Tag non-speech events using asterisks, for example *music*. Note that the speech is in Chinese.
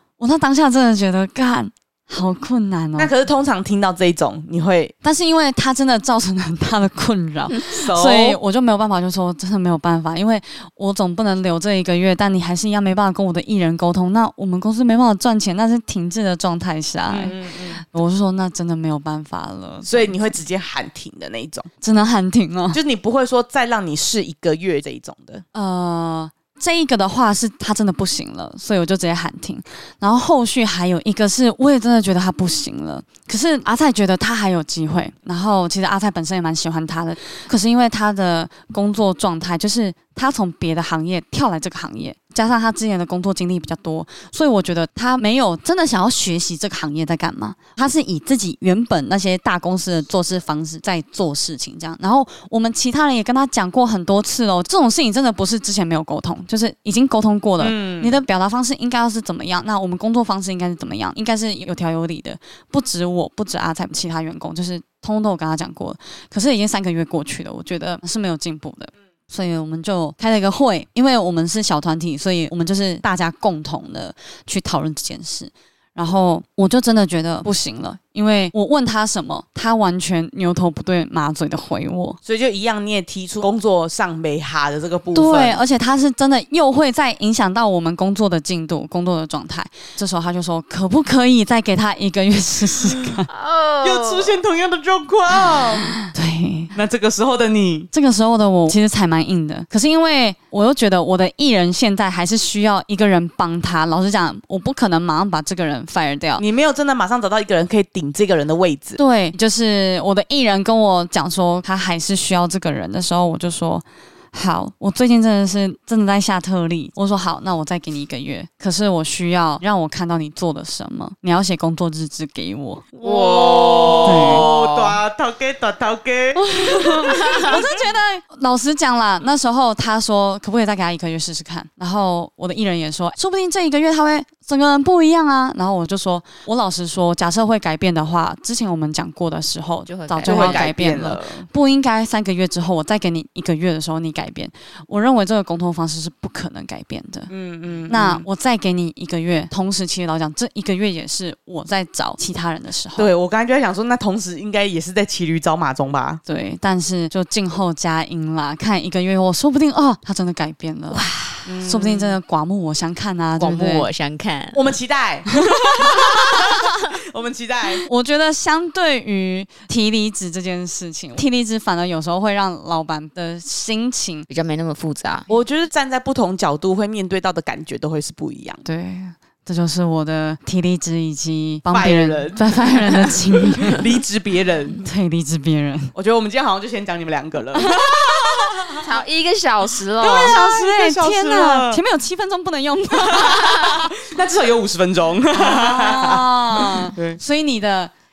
我那当下真的觉得干好困难哦那。可是通常听到这一种，你会但是因为他真的造成了很大的困 *laughs* 扰，熟所以我就没有办法，就说真的没有办法，因为我总不能留这一个月，但你还是一样没办法跟我的艺人沟通，那我们公司没办法赚钱，那是停滞的状态下、嗯欸嗯嗯我是说那真的没有办法了，所以你会直接喊停的哦那一种，只能喊停了。就是你不会说再让你试一个月这一种的。呃，这一个的话是他真的不行了，所以我就直接喊停。然后后续还有一个是，我也真的觉得他不行了。可是阿菜觉得他还有机会，然后其实阿菜本身也蛮喜欢他的，可是因为他的工作状态，就是他从别的行业跳来这个行业，加上他之前的工作经历比较多，所以我觉得他没有真的想要学习这个行业在干嘛，他是以自己原本那些大公司的做事方式在做事情这样。然后我们其他人也跟他讲过很多次喽，这种事情真的不是之前没有沟通，就是已经沟通过了。嗯你的表达方式应该要是怎么样？那我们工作方式应该是怎么样？应该是有条有理的，不止我，不止阿菜，其他员工就是通通都有跟他讲过了。可是已经三个月过去了，我觉得是没有进步的。所以我们就开了一个会，因为我们是小团体，所以我们就是大家共同的去讨论这件事。然后我就真的觉得不行了，因为我问他什么，他完全牛头不对马嘴的回我。所以就一样，你也提出工作上没哈的这个部分。对，而且他是真的又会再影响到我们工作的进度、工作的状态。这时候他就说，可不可以再给他一个月试试 *laughs* 看？哦又出现同样的状啊况。对，那这个时候的你，这个时候的我其实才蛮硬的，可是因为我又觉得我的艺人现在还是需要一个人帮他。老实讲，我不可能马上把这个人 fire 掉。你没有真的马上找到一个人可以顶这个人的位置。对，就是我的艺人跟我讲说他还是需要这个人的时候，我就说好，我最近真的是真的在下特例。我说好，那我再给你一个月，可是我需要让我看到你做了什么，你要写工作日志给我。哇大头给大头给，我是觉得，老实讲啦，那时候他说可不可以再给他一个月试试看，然后我的艺人也说，说不定这一个月他会整个人不一样啊。然后我就说，我老实说，假设会改变的话，之前我们讲过的时候就会改早就就会要改变了。。不应该三个月之后，我再给你一个月的时候你改变。我认为这个沟通方式是不可能改变的。嗯嗯，那嗯我再给你一个月，同时其实老实讲这一个月也是我在找其他人的时候。对我刚才就在想说，那同时应该也是在骑驴找马中吧？对，但是就静候佳音啦，看一个月后，说不定哦，他真的改变了，说不定真的刮目我相看啊，对广不播对？我想看，我们期 *laughs* 待， *laughs* 我们期待。我觉得相对于提离职这件事情，提离职反而有时候会让老板的心情比较没那么复杂。 *laughs* 我觉得站在不同角度会面对到的感觉都会是不一样的。对。这就是我的体力值以及帮 Fire 别人人在 f 人的经验，离职别人， *laughs* 对，励志别人。 *laughs* 我觉得我们今天好像就先讲你们两个 *laughs* 了。好一个小时哦，小时一个哎，小时天了前面有七分钟不能用。那至少有五十分钟。哦 *laughs* 对，所以你的 *laughs*